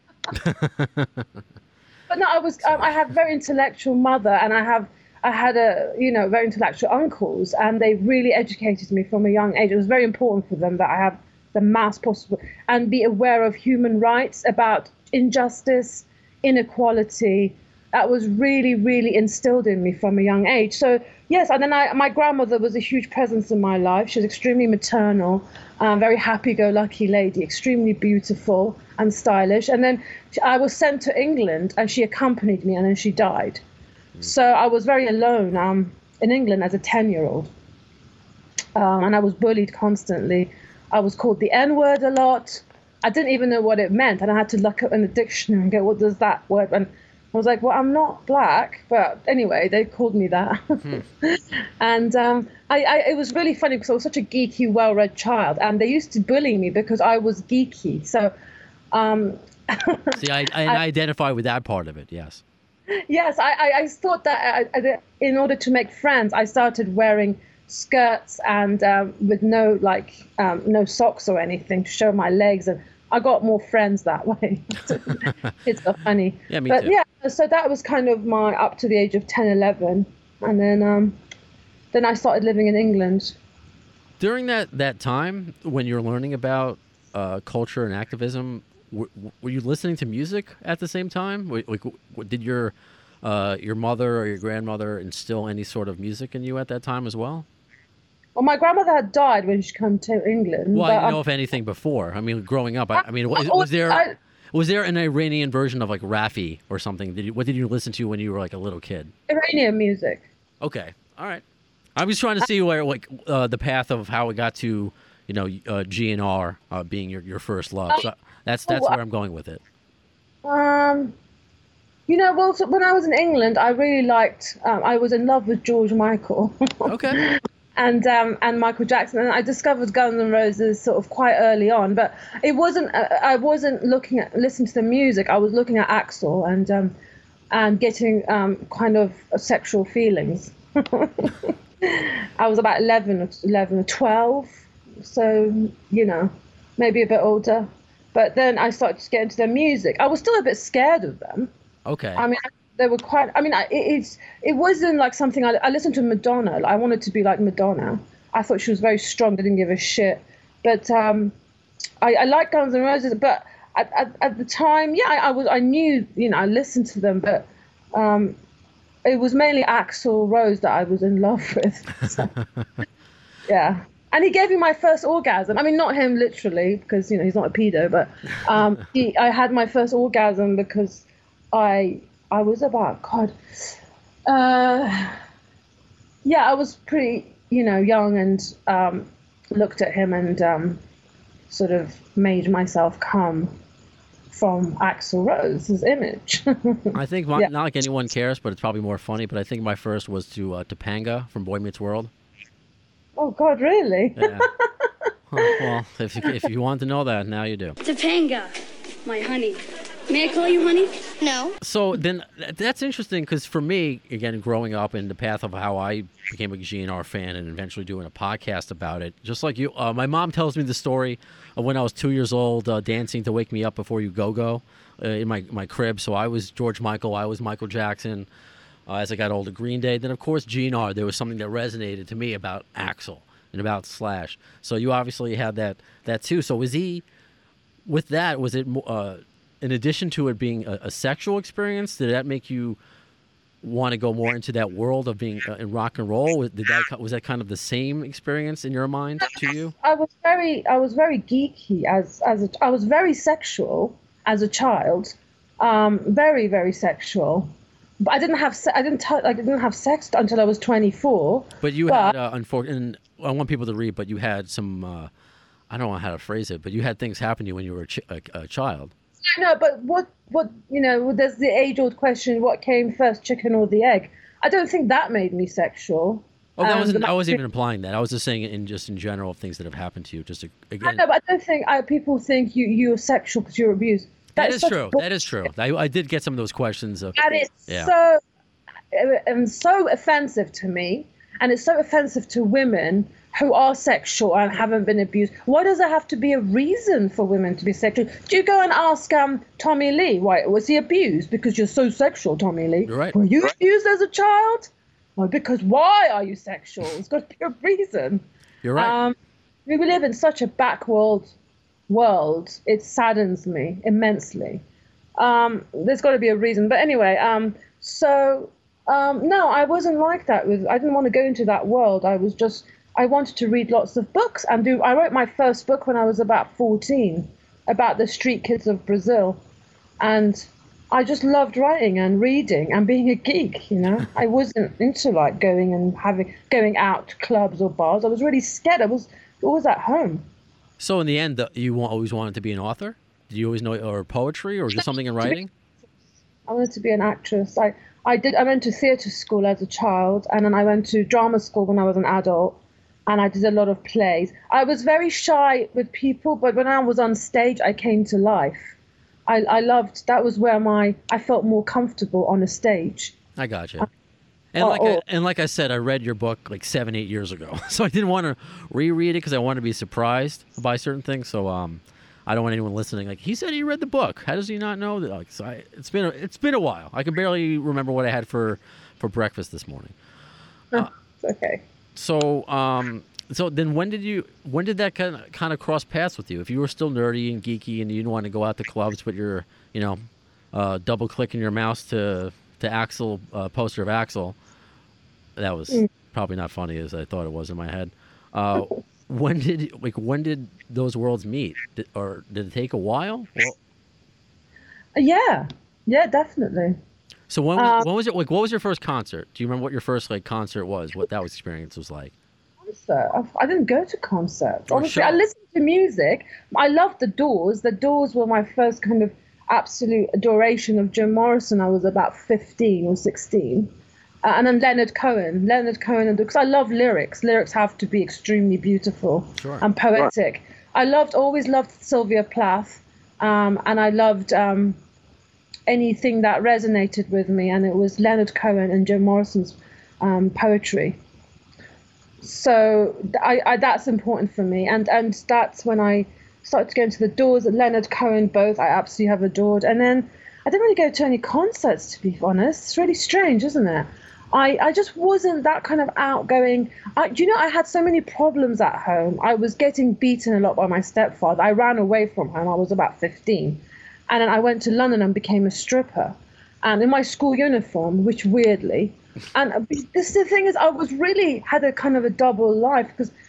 but no, I was um, I had very intellectual mother, and I have I had a you know very intellectual uncles, and they really educated me from a young age. It was very important for them that I have the mass possible and be aware of human rights, about injustice, inequality. That was really, really instilled in me from a young age. So yes, and then I, my grandmother was a huge presence in my life. She was extremely maternal, um, very happy-go-lucky lady, extremely beautiful and stylish. And then I was sent to England, and she accompanied me, and then she died. Mm. So I was very alone um, in England as a ten-year-old, um, and I was bullied constantly. I was called the N-word a lot. I didn't even know what it meant, and I had to look up in the dictionary and go, "What does that word?" And I was like, well, I'm not black, but anyway, they called me that. Hmm. and um, I, I, it was really funny because I was such a geeky, well-read child, and they used to bully me because I was geeky. So, um, see, I, I, I, identify with that part of it. Yes. Yes, I, I, thought that uh, in order to make friends, I started wearing skirts and um, with no like um, no socks or anything to show my legs and I got more friends that way. it's so funny. Yeah, me but too. yeah, so that was kind of my up to the age of 10, 11. And then um, then I started living in England. During that, that time when you're learning about uh, culture and activism, were, were, you listening to music at the same time? Like, did your uh, your mother or your grandmother instill any sort of music in you at that time as well? Well, my grandmother had died when she came to England. Well, I didn't know um, if anything before. I mean, growing up, I, I mean, was, was there I, was there an Iranian version of like Raffi or something? Did you, what did you listen to when you were like a little kid? Iranian music. Okay, all right. I was trying to see where like uh, the path of how it got to, you know, uh, GNR uh, being your, your first love. So that's that's where I'm going with it. Um, you know, well, so when I was in England, I really liked. Um, I was in love with George Michael. okay and um, and Michael Jackson. And I discovered Guns N' Roses sort of quite early on, but it wasn't. Uh, I wasn't looking at listening to the music. I was looking at Axl and um, and getting um, kind of sexual feelings. I was about 11 11 or 12, so you know, maybe a bit older. But then I started to get into their music. I was still a bit scared of them. Okay. I mean, they were quite. I mean, I- it, it's it wasn't like something I, I listened to Madonna. I wanted to be like Madonna. I thought she was very strong. I Didn't give a shit. But um, I, I like Guns N' Roses. But at, at, at the time, yeah, I, I was. I knew, you know, I listened to them, but um, it was mainly Axl Rose that I was in love with. So, yeah. And he gave me my first orgasm. I mean, not him literally, because you know he's not a pedo, but um, he, I had my first orgasm because I I was about God, uh, yeah, I was pretty you know young and um, looked at him and um, sort of made myself come from Axl Rose's image. I think my, Yeah. not like anyone cares, but it's probably more funny. But I think my first was to uh, Topanga from Boy Meets World. oh God, really? Yeah. Well, if you, if you want to know that, now you do. Topanga, my honey. May I call you honey? No. So then that's interesting because for me, again, growing up in the path of how I became a GNR fan and eventually doing a podcast about it, just like you, uh, my mom tells me the story of when I was two years old, uh, dancing to "Wake Me Up Before You Go Go" uh, in my my crib. So I was George Michael, I was Michael Jackson. Uh, as I got older, Green Day. Then of course GNR. There was something that resonated to me about Axl and about Slash. So you obviously had that that too. So was he? with that, was it uh, in addition to it being a, a sexual experience? Did that make you want to go more into that world of being uh, in rock and roll? Was- Did that was that kind of the same experience in your mind to you? I was very I was very geeky as as a, I was very sexual as a child, um, very very sexual. But I didn't have se- I didn't t- I didn't have sex until I was 24. But you But- had, uh, unfortunately, I want people to read, but you had some. Uh, I don't know how to phrase it, but you had things happen to you when you were a, ch- a, a child. No, but what what you know? There's the age old question: what came first, chicken or the egg? I don't think that made me sexual. Oh, that Um, wasn't. I wasn't even implying that. I was just saying in just in general things that have happened to you. Just to, I again, know, but I don't think I, people think you you're sexual because you're abused. that That's is true. That is true. I, I did get some of those questions. Of, and it's Yeah. so and so offensive to me and it's so offensive to women who are sexual and haven't been abused why does there have to be a reason for women to be sexual do you go and ask um tommy lee why was he abused because you're so sexual tommy lee You're right. were you abused as a child well, because why are you sexual there's got to be a reason You're right. um, we live in such a backworld world. It saddens me immensely. Um, there's got to be a reason. But anyway, um, so um, no, I wasn't like that. With I didn't want to go into that world. I was just I wanted to read lots of books and do. I wrote my first book when I was about 14 about the street kids of Brazil, and I just loved writing and reading and being a geek. You know, I wasn't into like going and having going out to clubs or bars. I was really scared. I was always at home. so in the end, you always wanted to be an author. Did you always know, or poetry, or just something in writing? I wanted to be an actress. I, I did. I went to theatre school as a child, and then I went to drama school when I was an adult, and I did a lot of plays. I was very shy with people, but when I was on stage, I came to life. I, I loved. That was where my I felt more comfortable on a stage. I got you. And Oh, like I, oh. and like I said, I read your book like seven, eight years ago, so I didn't want to reread it because I wanted to be surprised by certain things. So um, I don't want anyone listening like he said he read the book. How does he not know that? Like, so I, it's been a, it's been a while. I can barely remember what I had for for breakfast this morning. It's okay. So um, so then when did you when did that kind of kind of cross paths with you? If you were still nerdy and geeky and you didn't want to go out to clubs, but you're you know uh, double clicking your mouse to to Axl uh, poster of Axl, that was probably not funny as I thought it was in my head. Uh, when did like when did those worlds meet, did, or did it take a while? Well, Yeah, yeah, definitely. So when was, Um, when was it like what was your first concert? Do you remember what your first like concert was? What that was experience was like? concert. I- I didn't go to concerts. Or Honestly, I listened to music. I loved the Doors. The Doors were my first kind of absolute adoration of Jim Morrison. I was about 15 or 16. Uh, and then Leonard Cohen. Leonard Cohen, because I love lyrics. Lyrics have to be extremely beautiful Sure. and poetic. I loved, always loved Sylvia Plath. Um, and I loved um, anything that resonated with me, and it was Leonard Cohen and Jim Morrison's um, poetry. So I, I, that's important for me, and and that's when I started to go into the doors. Leonard Cohen, both I absolutely have adored, and then I didn't really go to any concerts to be honest. It's really strange, isn't it? I, I just wasn't that kind of outgoing. I, you know, I had so many problems at home. I was getting beaten a lot by my stepfather. I ran away from home. I was about 15. And then I went to London and became a stripper. And in my school uniform, which weirdly, and this the thing is, I was really had a kind of a double life because